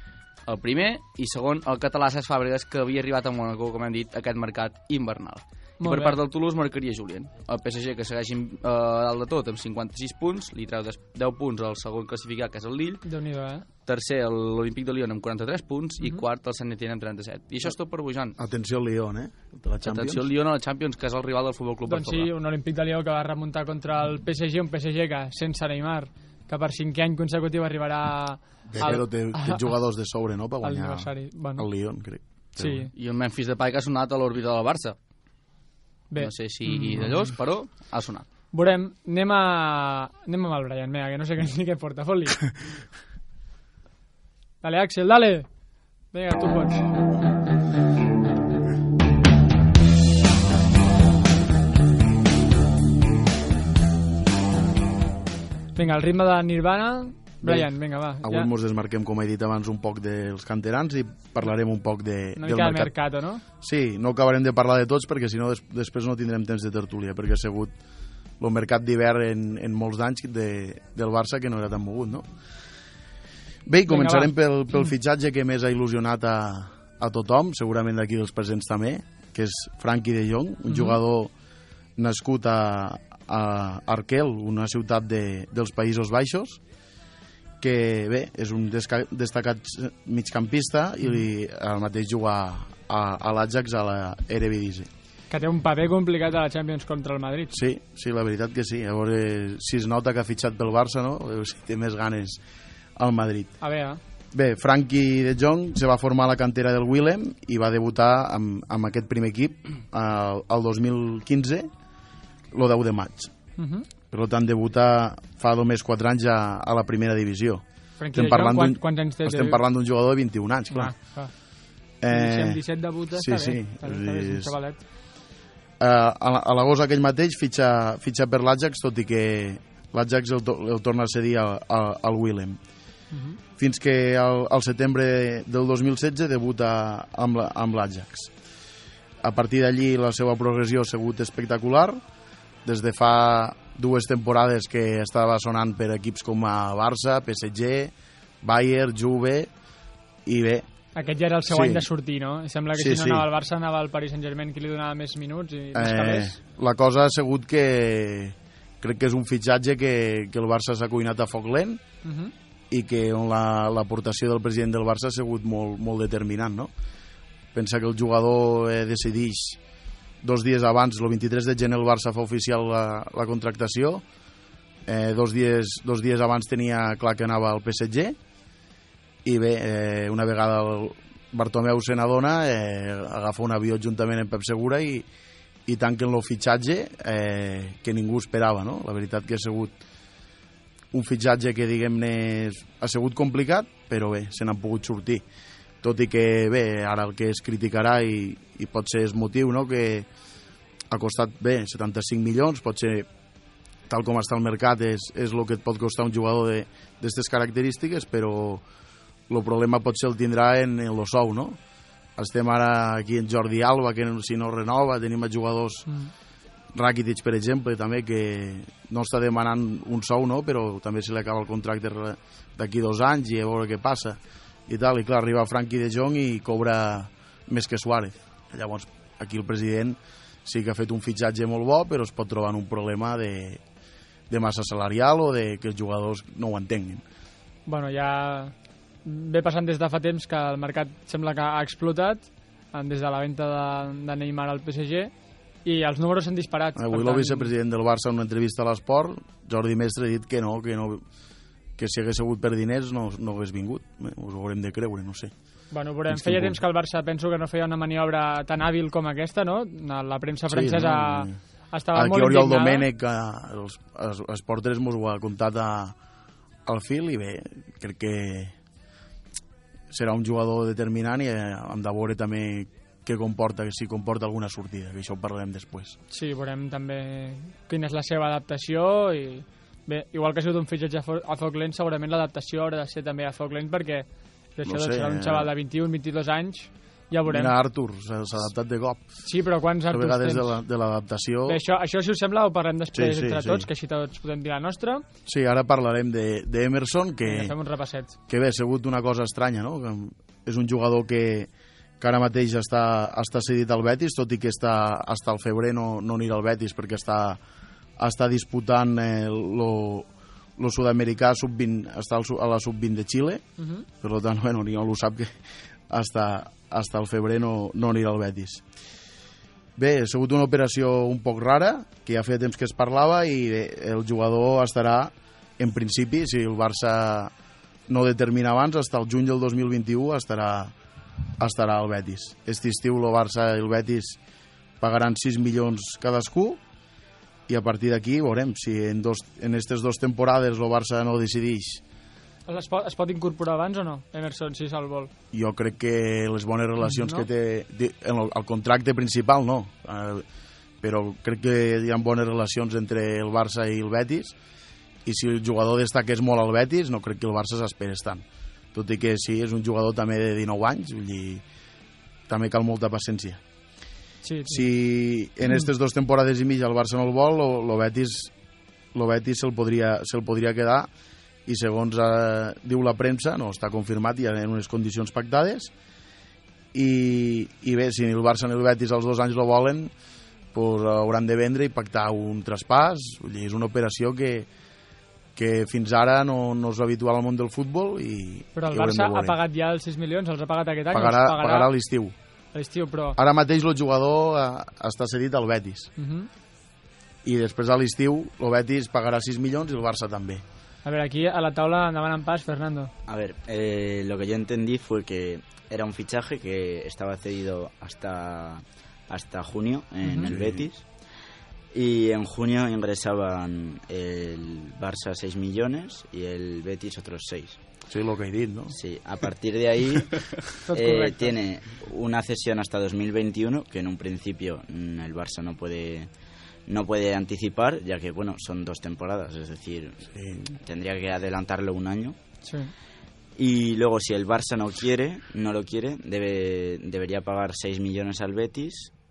El primer i segon, el català Cesc Fàbregas, que havia arribat a Mónaco, com hem dit, a aquest mercat invernal. Molt I per bé. part del Toulouse marcaria Julien. El PSG, que segueix eh, dalt de tot, amb 56 punts, li treu des- 10 punts al segon classificat, que és el Lille. déu nhi eh? Tercer, el- l'Olímpic de Lyon, amb 43 punts. I quart, el saint Etienne, amb 37. I això és tot per avui, Jan. Atenció al Lyon, eh? De la Champions. Atenció al Lyon a la Champions, que és el rival del Futbol Club Doncs sí, Barcelona. un olímpic de Lió que va remuntar contra el PSG, un PSG que, sense Neymar, que per cinquè any consecutiu arribarà De Pedro té, té jugadors de sobre, no?, per Ah. al guanyar aniversari. Bueno, el Lyon, crec. sí, I un Memphis Depay que ha sonat a l'òrbita del Barça. bé, No sé si mm. d'allò, però ha sonat. veurem. Anem, a... anem amb el Brian, mira, que no sé què, ni què porta, fot-li. dale, Axel, dale! Vinga, tu pots. Vinga, el ritme de Nirvana. Brian, vinga, va. Avui ens desmarquem, com he dit abans, un poc dels canterans i parlarem un poc de, Una del mica de mercat. mercato, no? Sí, no acabarem de parlar de tots perquè si no des després no tindrem temps de tertúlia perquè ha sigut el mercat d'hivern en, en molts anys de, del Barça que no era tan mogut, no? Bé, i començarem pel, pel fitxatge que més ha il·lusionat a, a tothom, segurament d'aquí dels presents també, que és Frankie de Jong, un jugador nascut a, a Arkel, una ciutat de, dels Països Baixos, que bé, és un desca, destacat migcampista i li, Mm. el mateix jugar a, a l'Ajax a la Eredivisie. Que té un paper complicat a la Champions contra el Madrid. Sí, sí, la veritat que sí. Llavors, eh, si es nota que ha fitxat pel Barça, no? Eh, Si té més ganes al Madrid. A veure, Bé, Frankie de Jong se va formar a la cantera del Willem i va debutar amb, amb aquest primer equip el, el 2015, el 10 de maig. uh -huh. Per tant, debutar fa només 4 anys a, a la primera divisió. Frankie de Jong, quan- d'un- quants anys té? estem parlant d'un jugador de 21 anys, clar. clar. clar. Eh... Si amb Eh, 17 debuta, sí, està sí, bé. Està bé, està bé, és un és- xavalet. eh, a la- a l'agost aquell mateix fitxa, fitxa per l'Ajax, tot i que l'Ajax el, to- el torna a cedir al, al, al Willem. Fins que al, al setembre del 2016 debuta amb la- amb l'Ajax. A partir d'allí la seva progressió ha sigut espectacular. Des de fa dues temporades que estava sonant per equips com a Barça, PSG, Bayern, Juve i bé, Aquest ja era el seu Sí. any de sortir, no? Sembla que Sí, si no sí. anava al Barça anava al Paris Saint-Germain que li donava més minuts i més Eh, calés. la cosa ha sigut que crec que és un fitxatge que, que el Barça s'ha cuinat a foc lent Uh -huh. i que la- l'aportació del president del Barça ha sigut molt, molt determinant, no? Pensa que el jugador eh, decideix dos dies abans, el 23 de gener el Barça fa oficial la, la contractació, eh, dos, dies, dos dies abans tenia clar que anava al PSG i bé, eh, una vegada el Bartomeu se n'adona, eh, agafa un avió juntament amb Pep Segura i, i tanquen el fitxatge eh, que ningú esperava, no? La veritat que ha sigut un fitxatge que, diguem-ne, ha sigut complicat, però bé, se n'han pogut sortir. Tot i que, bé, ara el que es criticarà i, i pot ser és motiu, no?, que ha costat, bé, 75 milions, pot ser, tal com està el mercat, és, és el que et pot costar un jugador de- d'aquestes característiques, però el problema potser el tindrà en, en lo sou, no? Estem ara aquí en Jordi Alba, que si no renova, tenim a jugadors Mm. Rakitic, per exemple, també, que no està demanant un sou, no? però també se li acaba el contracte re- d'aquí dos anys i a veure què passa. I tal, i clar, arriba Frankie de Jong i cobra més que Suárez. Llavors, aquí el president sí que ha fet un fitxatge molt bo, però es pot trobar en un problema de, de massa salarial o de que els jugadors no ho entenguin. Bueno, ja ve passant des de fa temps que el mercat sembla que ha explotat en- des de la venda de, de Neymar al PSG i els números s'han disparat. Avui Per el vicepresident del Barça en una entrevista a l'Esport, Jordi Mestre, ha dit que no, que no que si hagués sigut per diners no, no hagués vingut. Bé, us ho haurem de creure, no sé. Bueno, veurem. Fins Feia tipus. temps que el Barça penso que no feia una maniobra tan hàbil com aquesta, no? La premsa Sí, francesa no, estava Aquí molt Oriol indignada. Domènech, eh, els, els, els porters mos ho ha contat a, al fil i bé, crec que serà un jugador determinant i eh, hem de veure també què comporta, si comporta alguna sortida, que això ho parlarem després. Sí, veurem també quina és la seva adaptació i bé, igual que ha sigut un fitxatge a fo- a foc lent, segurament l'adaptació haurà de ser també a foc lent perquè això no No sé, serà un eh. xaval de 21, 22 anys, ja veurem. Mira, Artur, s'ha s'ha adaptat de cop. Sí, però quants A Arturs vegades tens? de la- de l'adaptació... Bé, això, això, si us sembla, ho parlem després Sí, sí, entre sí. tots, que així tots podem dir la nostra, Sí, ara parlarem d'Emerson, de, que... i fem un repasset. que bé, ha sigut una cosa estranya, no? Que és un jugador que, que ara mateix està, està cedit al Betis, tot i que està, hasta el febrer no, no anirà al Betis perquè està, està disputant eh, lo, lo sud-americà sub-20, està al su- a la sub-20 de Xile, Uh -huh. per tant, bueno, ningú ho sap que hasta, hasta el febrer no, no anirà al Betis. Bé, ha sigut una operació un poc rara, que ja feia temps que es parlava, i bé, el jugador estarà, en principi, si el Barça no determina abans, hasta el juny del 2021 estarà, estarà al Betis. Este estiu el Barça i el Betis pagaran 6 milions cadascú, i a partir d'aquí veurem si en, dos, en aquestes dues temporades el Barça no decideix Es, pot, es pot incorporar abans o no, Emerson, si se'l vol? jo crec que les bones relacions No. que té di- en el, el contracte principal no eh, però crec que hi ha bones relacions entre el Barça i el Betis i si el jugador destaqués molt al Betis no crec que el Barça s'esperés tant tot i que sí, és un jugador també de 19 anys vull dir, també cal molta paciència Sí, si Mm. en aquestes dues temporades i mitja el Barça no el vol, lo, lo Betis, lo Betis se'l podria, se podria quedar i segons eh, diu la premsa, no està confirmat, hi ha unes condicions pactades i, i bé, si ni el Barça ni el Betis als dos anys lo volen pues, hauran de vendre i pactar un traspàs. Vull dir, és una operació que, que fins ara no, no és habitual al món del futbol i Però i el haurem de Barça ha veure. pagat ja els 6 milions, els ha pagat aquest any, pagarà, els pagarà a l'estiu. a l'estiu, però... Ara mateix el jugador eh, està cedit al Betis Mhm. i després a l'estiu el Betis pagarà 6 milions i el Barça també. A veure, aquí a la taula andaban en pas, Fernando. A ver, eh, lo que yo entendí fue que era un fichaje que estaba cedido hasta, hasta junio en Ujú. el Sí. Betis. Y en junio ingresaban el Barça 6 millones y el Betis otros 6. Sí, el que he dit, no? Sí, a partir de ahí Tot eh, correcte. tiene una cesión hasta 2021 que en un principio mm, el Barça no puede no puede anticipar ya que bueno son dos temporadas es decir Sí. tendría que adelantarlo un año Sí. y luego si el Barça no quiere no lo quiere debe, debería pagar 6 millones al Betis